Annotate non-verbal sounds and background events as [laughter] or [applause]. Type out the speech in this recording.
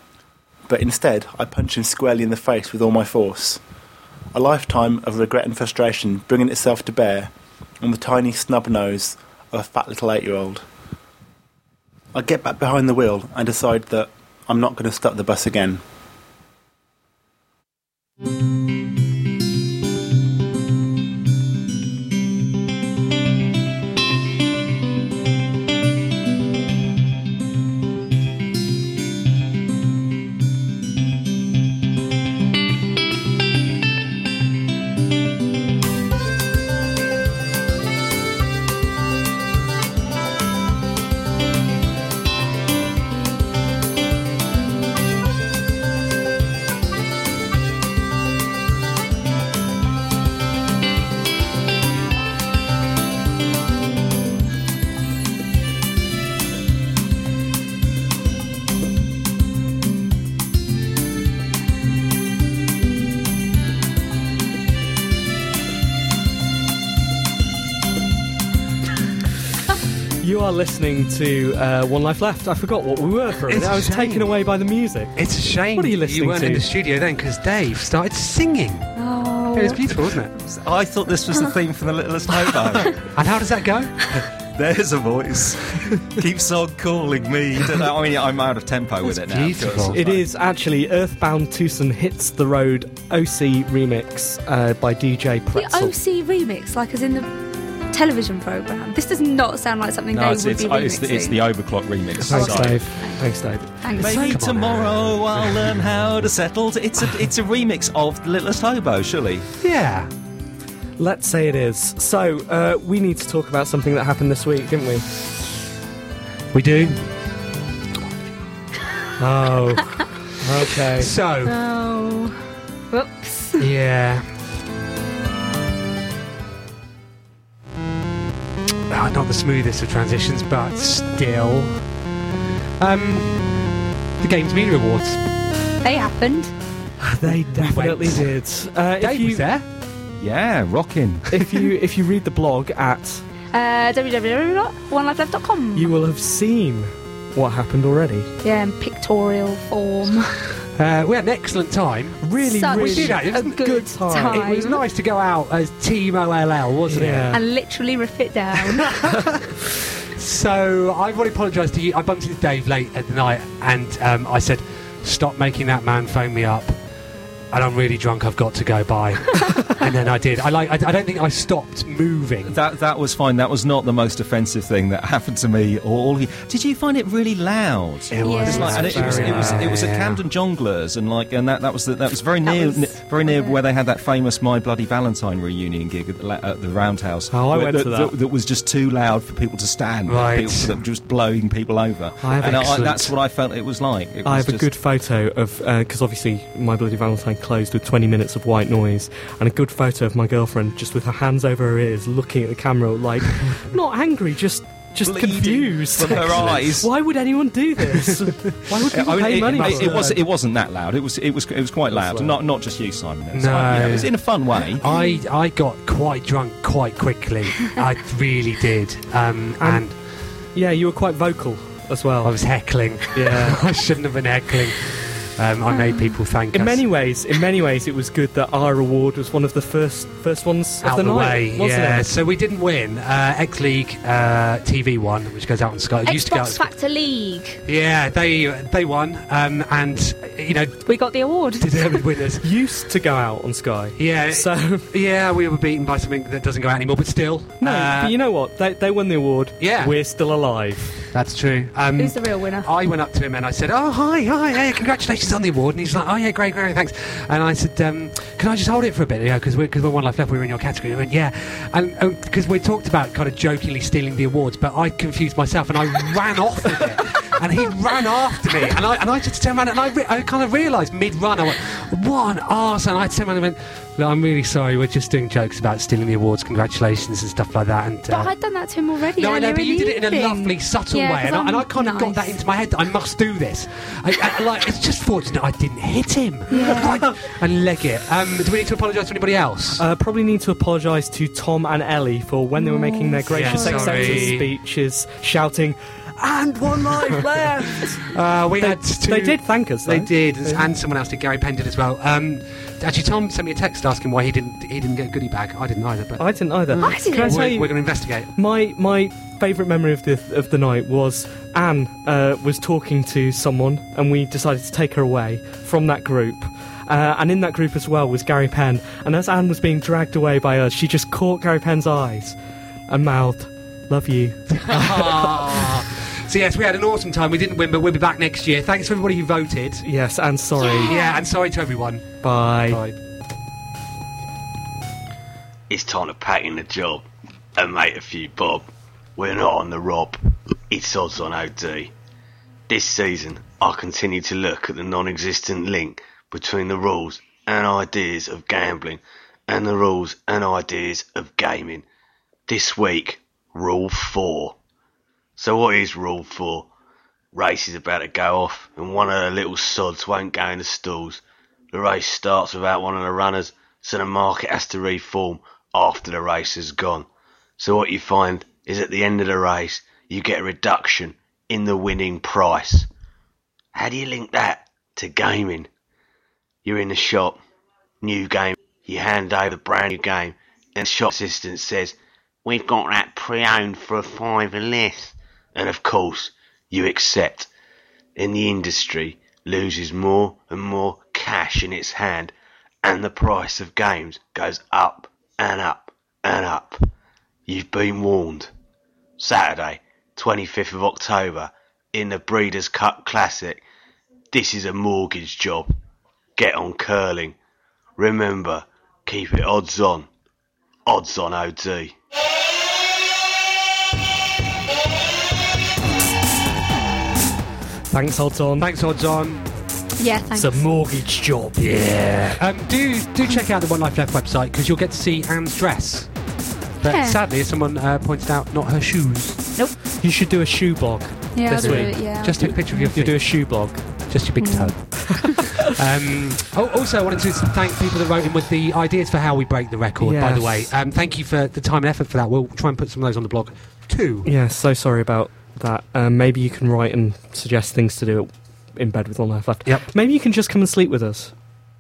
but instead I punch him squarely in the face with all my force. A lifetime of regret and frustration bringing itself to bear on the tiny snub nose of a fat little eight year old. I get back behind the wheel and decide that I'm not going to stop the bus again. You are listening to uh, One Life Left. I forgot what we were for a It's minute. I was a shame. taken away by the music. It's a shame. What are you listening weren't in to? the studio then because Dave started singing. Oh. It was beautiful, wasn't it? I thought this was the theme for The Littlest [laughs] Hobo. [laughs] And how does that go? [laughs] There's a voice. [laughs] Keeps on calling me. Don't know, I mean, I'm out of tempo with it now. beautiful. It is actually Earthbound Tucson Hits the Road OC remix uh, by DJ the Pretzel. OC remix, like as in the television program. This does not sound like something No, they it's, would it's, be oh, remixing. it's, the, it's the overclock remix. Thanks, Sorry. Dave. Thanks, Dave. Thanks. Maybe Come on, tomorrow Oh, I'll learn how to settle. It's a it's a remix of The Littlest Hobo, surely. Yeah. Let's say it is. So, uh, we need to talk about something that happened this week, didn't we? We do. Oh. okay. [laughs] So, Oh. Whoops. yeah. Ah, not the smoothest of transitions, but still. Um, the Games Media Awards. They happened. They definitely Wait. did. Uh, if Dave you, was there. Yeah, rocking. if you if you read the blog at, Uh, www.onelifeleft.com. you will have seen what happened already. Yeah, in pictorial [laughs] form. Uh, we had an excellent time. Really, Such we did have a it. good, time. It was nice to go out as Team OLL, wasn't it? And literally rip [laughs] it down. So I want to apologise to you. I bumped into Dave late at the night, and um, I said, "Stop making that man phone me up." And I'm really drunk. I've got to [laughs] go. Bye. and then I did. I like. I, I don't think I stopped moving. That that was fine. That was not the most offensive thing that [laughs] happened to me or all of you. Did you find it really loud? It was. It's like- and it, it was. It was. It was at Camden Jongleurs, and like, and that, that was the, that was very near, ne- very near where they had that famous My Bloody Valentine reunion gig at the, la- at the Roundhouse. Oh, I where- went to that. that. was just too loud for people to stand. Right. People that were just blowing people over. I have and excellent- that's what I felt it was like. It was I have a just- good photo of because obviously my bloody Valentine closed with 20 minutes of white noise, and a good photo of my girlfriend just with her hands over her ears, looking at the camera [laughs] like not angry, just just Bleeding confused. from her eyes. Why would anyone do this? Why would [laughs] I people mean, pay it, money? it- for it was that? it wasn't that loud. It was it was it was quite loud. Not not just you, Simon. It [laughs] was, No. like, you know, it was in a fun way. I I got quite drunk [laughs] quite quickly. I really did. Um, and yeah, you were quite vocal as well. I was heckling. Yeah. [laughs] I shouldn't have been heckling. Um, I made people thank in us. many ways, in many ways, it was good that our award was one of the first first ones out of the, the, night, way. wasn't yeah. it? So we didn't win. Uh, X League uh, TV won, which goes out on Sky. It used to go Xbox out. Factor League. Yeah, they they won, um, and you know We got [laughs] the award. deserved [laughs] winners. Used to go out on Sky. Yeah. So [laughs] Yeah, we were beaten by something that doesn't go out anymore, but still. no, uh, but you know what? They, they won the award. Yeah. we're still alive. that's true. Um, Who's the real winner? I went up to him and I said, "Oh, hi, hi, hey, congratulations on the award." And he's like, "Oh yeah, great, great, thanks." And I said, um, "Can I just hold it for a bit? Yeah, because we're, 'cause we're one life left. We were in your category." He went, "Yeah," and because we talked about kind of jokingly stealing the awards, but I confused myself and I [laughs] ran off with it. And he ran after me, and I and I just turned around and I, re- I kind of realised mid run I went, "What an arse!" And I turned around and went, "Look, I'm really sorry. We're just doing jokes about stealing the awards. Congratulations and stuff like that." And uh, But I'd done that to him already. no, I know, earlier but you did it in a evening. lovely, subtle Yeah, way, 'cause and I, and I I'm kind of got nice. that into my head. that I must do this. I, I, like, it's just fortunate I didn't hit him. Yeah. Like, and leg it. Um, do we need to apologise to anybody else? Uh, probably need to apologise to Tom and Ellie for when they were making their gracious sorry. acceptance speeches, shouting, "And one [laughs] life left." Uh, we they, had two. they did thank us. They though. did, and, and someone else did. Gary Penn did as well. Um, actually, Tom sent me a text asking why he didn't he didn't get a goodie bag. I didn't either, but I didn't either. I didn't. Can I tell we're, you, going [laughs] to investigate. [laughs] My my favourite memory of the of the night was Anne uh, was talking to someone, and we decided to take her away from that group. Uh, and in that group as well was Gary Penn. And as Anne was being dragged away by us, she just caught Gary Penn's eyes and mouthed, "Love [laughs] you." So yes, we had an awesome time. We didn't win, but we'll be back next year. Thanks for everybody who voted. Yes, and sorry. Yeah, and sorry to everyone. Bye. Bye. It's time to pack in the job and make a few bob. We're not on the rob. It's odds on OD. This season, I continue to look at the non existent link between the rules and ideas of gambling and the rules and ideas of gaming. This week, Rule 4. So, what is Rule 4? Race is about to go off, and one of the little sods won't go in the stalls. The race starts without one of the runners, so the market has to reform after the race has gone. So what you find is at the end of the race, you get a reduction in the winning price. How do you link that to gaming? You're in the shop, new game, you hand over the brand new game, and the shop assistant says, We've got that pre owned for a fiver less. And of course, you accept in the industry loses more and more cash in its hand, and the price of games goes up and up and up. You've been warned. Saturday, 25th of October, in the Breeders' Cup Classic, this is a mortgage job. Get on curling. Remember, keep it odds on. Odds on OD. Thanks, odds on. Thanks, odds on. Yeah, It's thanks. a mortgage job. Yeah. Um, do do check out the One Life Left website because you'll get to see Anne's dress. But Yeah. sadly, as someone uh, pointed out, not her shoes. nope. You should do a shoe blog. Yeah, This I'll do week. it. Yeah. Mm. Just take a picture of your You do a feet. shoe blog. Just your big toe. Um, al- also, I wanted to thank people that wrote in with the ideas for how we break the record, by the way. Yes. Um, thank you for the time and effort for that. We'll try and put some of those on the blog too. Yeah, so sorry about that. Um, maybe you can write and suggest things to do in bed with all night left. Yep. Maybe you can just come and sleep with us.